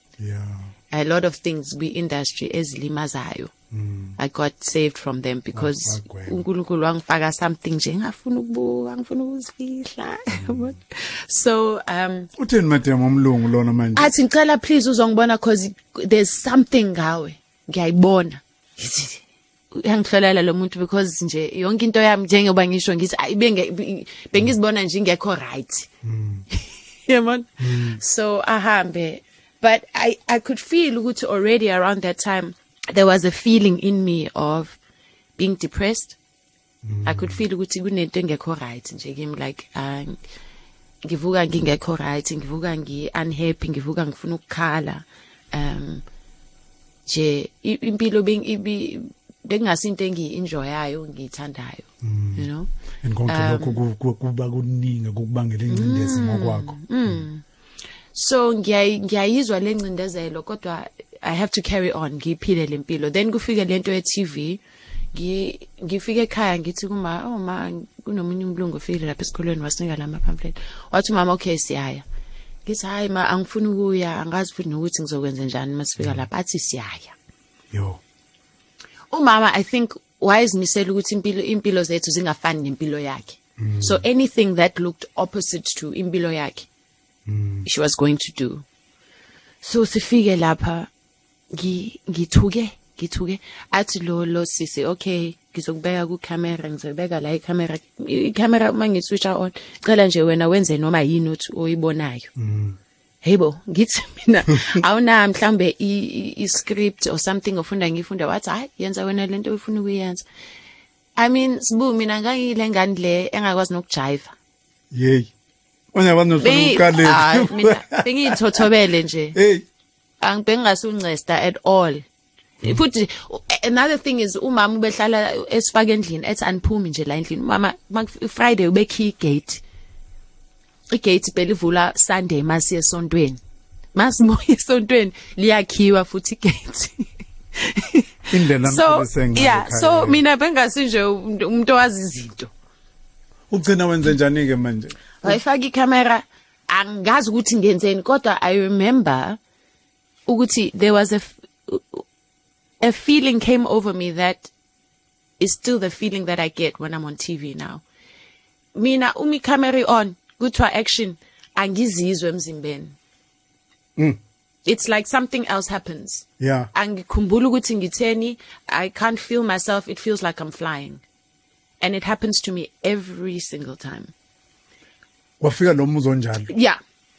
Yeah. A lot of things kwi-industry ezilimazayo i got saved from them because unkulunkulu wangifaka something nje ngafuna ukubuka ngifuna ukuzifihla. So um uthini madam umlungu lona manje? Athi ngicela please uzongibona cause there's something ngawe. Ngiyayibona. Ngithi, uyangihlolela lo muntu because nje yonke into yami njengoba ngisho ngithi ayi benge bengizibona nje ingekho right. Yabona? So ahambe. But i i could feel ukuthi already around that time there was a feeling in me of being depressed. I could feel ukuthi kunento engekho right nje kimi like uh, ngivuka ngingekho right ngivuka ngi unhappy ngivuka ngifuna ukukhala. Um nje impilo beng ibi bengasinto engiyi-enjoyayo ngiyithandayo you know? And konke lokho ku- ku- kuba kuningi kukubangela ingcindezi ngokwakho. So ngiyayi- ngiyayizwa le ncindezelo kodwa i have to carry on ngiyiphile le mpilo. Then kufike lento ye-tv ngi- ngifike ekhaya ngithi kuma oh ma kunomunye umlungu ofikile lapha esikolweni wasinika la mapamphlet wathi umama okay siyaya. Ngithi hayi ma angifuni ukuya angazi futhi nokuthi ngizokwenza njani masifika lapha. Athi siyaya. Yo. Umama i think wayezimisela ukuthi impilo impilo zethu zingafani nempilo yakhe. So anything that looked opposite to impilo yakhe she was going to do. So sifike lapha ngi- ngithuke ngithuke. Athi lo lo sisi okay ngizokubeka ku camera ngizobeka la i-camera. I-camera uma ngiswitcha on cela nje wena wenze noma yini othi oyibonayo. Hayibo ngithi mina awuna mhlambe i- i i- script or something ofunda ngifunda wathi hayi yenza wena lento ufuna ukuyenza. I mean sibu mina ngangile ngani le engakwazi nokujiva? Yey onyakwazi nofuna Be- ukuqalela ah, mina bengiyithothobele nje. Hey. Angibengasuncesta at all. Futhi u- another thing is umama ubehlala esifaka endlini ethi aniphumi nje la endlini. Umama maku- friday ubekhi igate. Igate belivula sunday masiye esontweni. Masibuya esontweni liyakhiwa futhi igate. Indlela ngayo yeah so mina bengasinje umuntu umuntu owazi izinto. Ugcina wenze njani ke manje? Wayifaka icamera angazi ukuthi ngenzeni kodwa i remember ukuthi there was a a feeling came over me that is still the feeling that i get when i'm on tv now. Mina uma icamera on kuthiwa action angizizwe emzimbeni. Mm. it's like something else happens. Yeah. Angikhumbula ukuthi ngitheni i can't feel myself it feels like i'm flying. And it happens to me every single time. Wafika lo muzo njalo yeah.